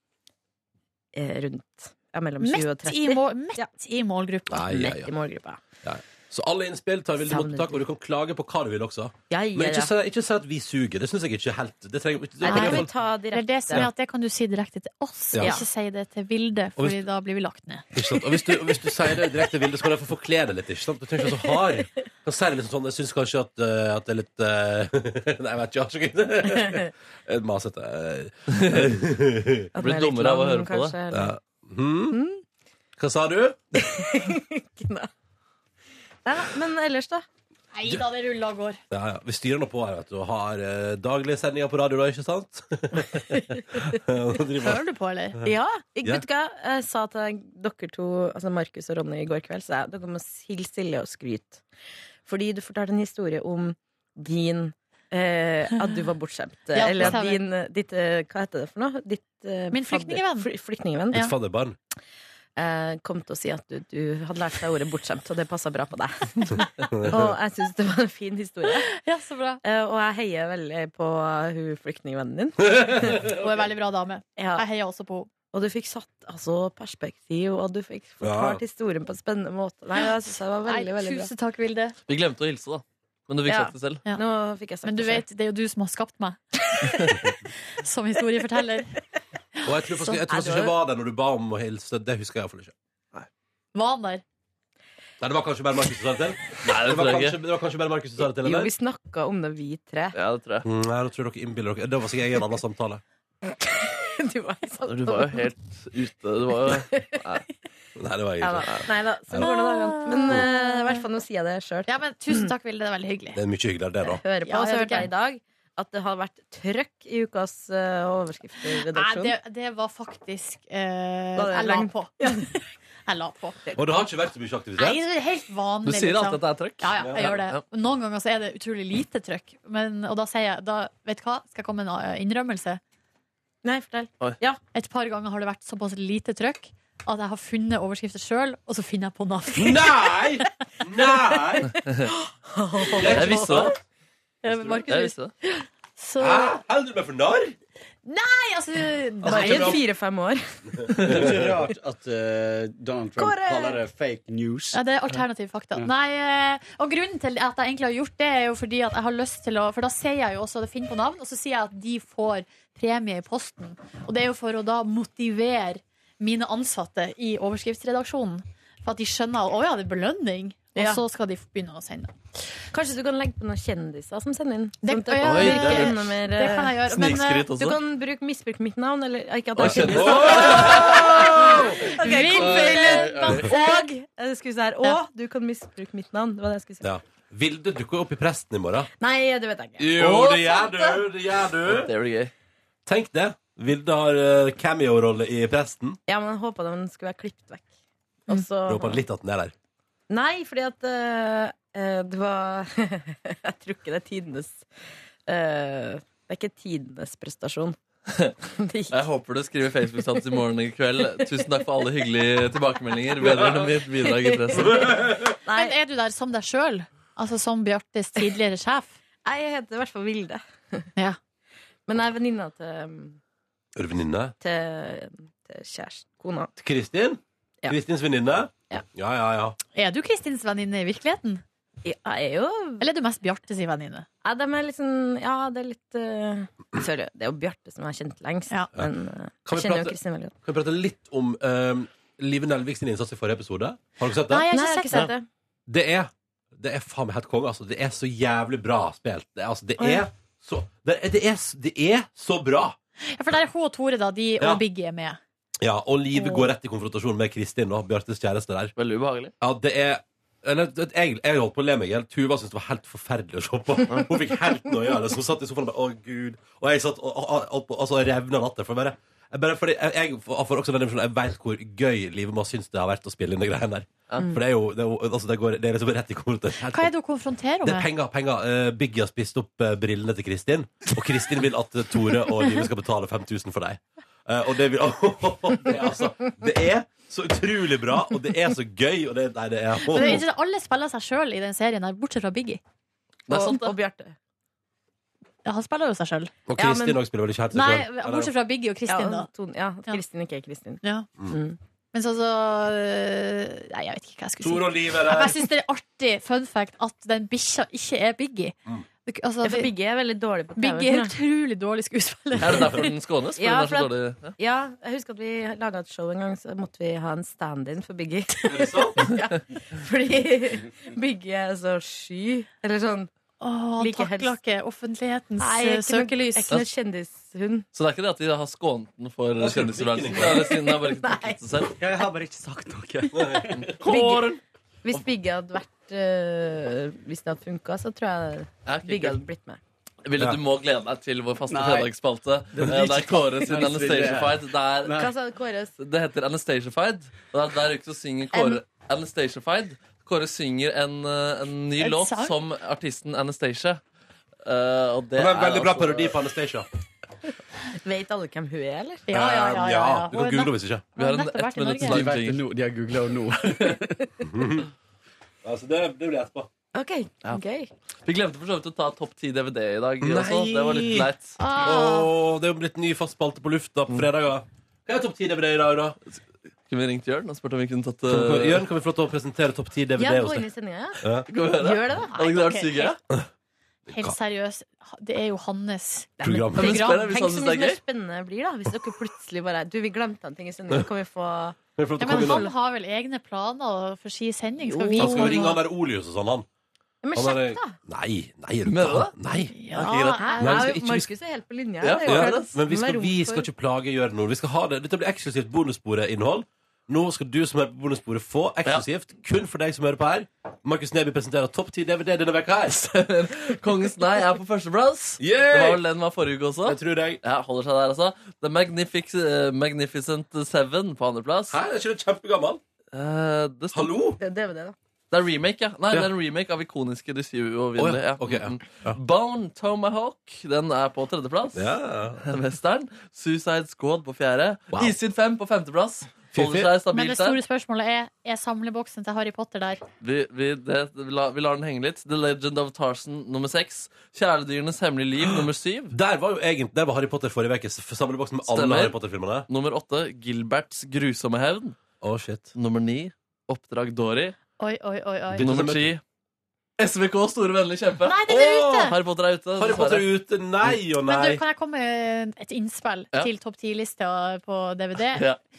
eh, rundt ja, mellom 20 og Mett, i, 30. mål, mett i målgruppa. Nei, ja, ja. Mett i målgruppa. Ja. Så alle innspill tar veldig godt Savner tak, og du kan klage på hva du vil også. Ja, ja, Men ikke ja. si, ikke si at vi suger. Det syns jeg ikke er helt det trenger, det, Nei, det kan vi det, ta Det er direkte. det som er at det kan du si direkte til oss, Ja. ikke si det til Vilde, Og hvis- Fordi da blir vi lagt ned. ikke sant? Og hvis du, og hvis du sier det direkte, Vilde, så kan du iallfall forkle det litt. Ikke sant? Du trenger ikke være så hard. Du Kan si det litt sånn, jeg syns kanskje at, eh, at det er litt eh, Nei, jeg vet ikke. Jeg har så gøy. Eh, Masete. eh. At Blir den er litt dummere av å lang, høre på det. kanskje, eller- Ja. Hm? Hva sa du? Nei, da, men ellers, da? Nei da, det ruller og går. Ja, ja. Vi styrer nå på her, vet du, og har eh, daglige sendinger på radio, da, ikke sant? Og driver- Hører du på, eller? Ja. Jeg, Ja. Vet du hva? Jeg sa til dere to, altså Markus og Ronny, i går kveld, så jeg, dere må hilse stille og skryte. Fordi du fortalte en historie om din eh, At du var bortskjemt. Ja, Eller at stemmer. din eh, ditt, eh, Hva heter det for noe? Ditt, eh, Min fadder- flyktningevenn. fly- flyktningevenn Ditt fadderbarn. eh, kom til å si at du, du hadde lært deg ordet 'bortskjemt', og det passa bra på deg. og jeg syns det var en fin historie. Ja, så bra. Eh, og jeg heier veldig på hun flyktningvennen din. Hun er en veldig bra dame. Ja. Jeg heier også på henne. Og du fikk satt altså, perspektiv, og du fikk fortalt historien på en spennende måte. Nei, jeg synes det var veldig, Nei, veldig bra. Tusen takk, Vilde. Vi glemte å hilse, da. Men du fikk Ja. sagt det selv. Ja. Men du vet, det er jo du som har skapt meg. som historieforteller. Og jeg tror faktisk, jeg tror Sånn er faktisk det ikke det var det når du ba om å hilse. Det husker jeg iallfall ikke. Var han der? Nei, det var kanskje bare Markus som sa det til? Nei, det det, var tror jeg kanskje, det var kanskje bare Markus som sa det til? Jo, eller? vi snakka om det, vi tre. Ja, det tror jeg. Mm, Nei, da tror jeg dere innbiller dere Det var sikkert jeg i en annen samtale. Du var, Du var jo helt ute. Du var jo Nei. Nei, det var jeg Ja, ikke. da. Nei da. Så går det da. Men eh, i hvert fall nå sier jeg det sjøl. Ja, men tusen takk, Vilde. Det er veldig hyggelig. Det er mye hyggeligere, det, da. Hører på Ja, og hører selvfølgelig. deg i dag at det har vært trøkk i ukas eh, Nei, overskriftsredaksjon. det, det var faktisk eh, Var sånn. det Jeg la langt? på. jeg la på. Og det har ikke vært så mye Nei, aktivitet? det er helt vanlig. Du sier liksom. alltid at det er trøkk. Ja, ja, jeg Ja. gjør det. Noen ganger så er det utrolig lite trøkk. Men, og da sier jeg da, Vet du hva, skal jeg komme med en eh, innrømmelse? Nei, fortell. Oi. Ja. Et par ganger har det vært såpass lite trøkk at jeg har funnet overskrifter sjøl, og så finner jeg på navn. Nei! Nei! Jeg visste det. Eh, Markus, Jeg visste det. så Hæ? Holder du meg for narr? Nei, altså Bare Nei. i fire-fem år. Det er ikke rart at eh, Donald Trump Kåre! kaller det fake news. Ja, det er alternativ fakta. Nei, eh, og grunnen til at jeg egentlig har gjort det, er jo fordi at jeg har lyst til å For da sier jeg jo også det finn på navn, og så sier jeg at de får premie i posten. Og det er jo for å da motivere mine ansatte i overskriftsredaksjonen. For at de skjønner at å ja, det er belønning. Og Ja. så skal de begynne å sende. Kanskje du kan legge på noen kjendiser som sender inn? Det, Sånn at Oi, det ja, det, Oi, det virker er enda mer eh, kan jeg gjøre. Men eh, Snikskryt Du også. kan bruke misbruke mitt navn, eller ikke at Oi, det er kjendis. kjendis. Vilde Og eh, Banseg. jeg skulle si her, og du kan misbruke mitt navn. Det var det jeg skulle si. Ja. Vilde dukker opp i Presten i morgen. Nei, det vet jeg ikke. Jo, Å, det gjør sant du! det. Det gjør du! Det blir gøy. Tenk det. Vilde har eh, cameo-rolle i Presten. Ja, men jeg håpa den skulle være klippet vekk. Og så Jeg håper litt at den er der. Nei, fordi at eh, eh, det var Jeg tror ikke det er tidenes eh, Det er ikke tidenes prestasjon. Det gikk Jeg håper du skriver Facebook-status i morgen i kveld. Tusen takk for alle hyggelige tilbakemeldinger. Vedrørende mitt bidrag i pressen. Nei, Men er du der som deg sjøl? Altså som Bjartes tidligere sjef? jeg heter i hvert fall Vilde. Ja. Men jeg er venninna til, Er du venninne? til, til kjæresten. Kona. Til Kristin? Ja. Kristins venninne? Ja. ja, ja. ja. Er du Kristins venninne i virkeligheten? Jeg er jo Eller er du mest Bjartes venninne? Nei, de er litt sånn Ja, det er litt eh, Sorry, det er jo Bjarte som jeg har kjent lengst. Ja. Men eh, Kan vi jeg kjenner prate- jo Kristin veldig godt. Kan vi prate litt om eh, Live Nelvik sin innsats i forrige episode? Har dere sett det? Nei, jeg Nei, har jeg har ikke ikke sett sett det. det. Det er Det er faen meg helt konge. Altså. Det er så jævlig bra spilt. Det, er- altså, det, Å, ja. er så, det, er, det, er, s- det er så bra! Ja, for der er hun og Tore, da. De Ja. og Biggie er med. Ja, Og Live går rett i konfrontasjon med Kristin og Bjartes kjæreste der. Veldig ubehagelig. Ja, det er eller, vet du, jeg, jeg holdt på å le meg i hjel. Tuva syntes det var helt forferdelig å se på. Hun fikk helt noia. Liksom. Hun satt i sofaen og bare Å, gud. Og jeg satt og, og, og, og, altså, revna av latter. For bare, jeg bare fordi jeg, jeg får også den emosjonen. Jeg veit hvor gøy livet må synes det har vært å spille inn de greiene der. For det er jo det, er, jo- altså, det, går, det er liksom rett i konfrontasjon. Hva er det hun Det konfronterer er henne med? penger. penger. Eh, Biggie har spist opp eh, brillene til Kristin, og Kristin vil at eh, Tore og Live skal betale 5000 for deg. Eh, og det, vil, det, er altså, det er så utrolig bra, og det er så gøy, og det, nei, det er Men det er interessant, Alle spiller seg sjøl i den serien, her, bortsett fra Biggie. Det er Og, sant, det. og Bjarte. Ja, han spiller jo seg sjøl. Og Ja, Kristin men- også spiller vel ikke helt Nei, seg selv? bortsett fra Biggie og Kristin, ja, da. Tone, ja, Ja. Kristin ikke er Kristin. Ja. Mm. Men så, så øh, Nei, jeg vet ikke hva jeg skulle si. Tore og Liv er Jeg der. bare syns det er artig fun fact at den bikkja ikke er Biggie. Mm. Det, altså, Ja, for Bigge er veldig dårlig på TV. Biggie er utrolig dårlig skuespiller. Er det derfor den skånes? Fordi Ja, den er så for dårlig? Ja. Ja, jeg husker at vi laga et show en gang, så måtte vi ha en stand-in for Biggie. ja, fordi Biggie er så sky. Eller sånn Åh, han Like helst. takler ikke offentlighetens Nei, øh, jeg er ikke noe- søkelys. Jeg er ikke noe kjendishund. Så det er ikke det at de har skånet den for er ikke kjendisværelsen? det. Det er det siden den har bare ikke taklet seg selv. Jeg har bare ikke sagt noe. Biggie- Hvis Biggie hadde vært øh, Hvis det hadde funka, så tror jeg Ja, ok, Biggie kult. hadde blitt med. Ville du må glede deg til vår faste Nei. fredagsspalte. Eh, Der Kåre sin Nei, Anastasia Fight. Det, Hva sa Kåre? er, det heter Anastasia Fight. Og det er der ute så synger Kåre Anastasia Fight. Kåre synger en, eh, en ny En låt sang? som artisten Anastasia. Eh, og det Det var en er veldig bra altså- parodi på Anastacia. Vet alle hvem hun er, eller? Ja, ja, ja, Um, ja, ja. Du kan google henne hvis ikke. Vi har en Nettopp vært i ett minutts Norge. De, lang vet det jingle. nå, de har googla henne nå. Altså, det, det blir etterpå. OK, Ja. gøy. Vi glemte for så vidt å ta topp 10 DVD i dag. Nei. Også. Det var litt leit. Ah. Åh, det er jo blitt ny fast spalte på lufta på fredager. Hva er topp ti DVD i dag, da? Skulle vi ringt Jørn og spurt om vi kunne tatt eh, Kan vi- Jørn, kan vi få lov til å presentere topp 10 DVD Ja, gå hos inn deg? i sendinga, ja. Ja. Kan vi høre? Gjør det, da. Hadde ikke det vært Ok, sykt gøy? Helt seriøst, det er jo hans Program. Ja, men spør deg hvis Tenk han så synes mye det er mer gøy. spennende det blir da Hvis dere plutselig bare Du, vi glemte en ting i sendingen Kan vi få Kan vi få lov til å Ja, komme men han innom? har vel egne planer for si sending? Skal vi Han skal jo komme ringe han og der Olius og sånn, han. Ja, men Han sjekk da. Nei, nei, er du gal? Nei. Ja, Nei, greit. Nei, Nei, vi nei, skal ikke- vi skal- Markus er helt på linja Ja, Det er jo ja. klart at Men vi det må skal, være vi rom skal for- ikke plage Jørn nå. Vi skal ha det. Dette blir eksklusivt bonussporet-innhold. Nå skal du som hører på bonussporet, få eksklusivt kun for deg som hører på her. Markus Neby presenterer topp 10 DVD denne veka her. Kongens nei er på førsteplass. Yeah! Det var vel den var forrige uke også. Jeg tror det. Ja, holder seg der, altså. The Magnific eh, Magnificent Seven på andreplass. Eh, Hæ, er ikke det kjempegammel? Hallo? Det er DVD da Det er remake, ja. Nei, Ja. det er en remake av ikoniske De syv uovervinnelige. Å, ja. Mm, mm. Bone Tomahawk den er på tredjeplass. Ja. En western. Suicide Squad på fjerde. Issyd 5 på femteplass. Holder seg Men det stabilt store der. spørsmålet er Er samleboksen til Harry Potter der? Vi, vi, det, vi, lar, vi lar den henge litt. The Legend of Tarzan nummer seks. Kjæledyrenes hemmelige liv nummer syv. Der var jo egentlig, der var Harry Potter forrige uke. Samleboksen med alle Stemmer. Harry Potter-filmene. Nummer åtte Gilberts grusomme hevn. Oh, shit. Nummer ni Oppdrag Dory. Oi, oi, oi. oi. Nummer ti SVK Store vennlige kjempe. Nei, den er ute! Harry Potter er ute. Harry Potter er dessverre. ute. Nei og Men nei. du, kan jeg komme med et innspill Ja. til topp 10-lista på DVD? Ja.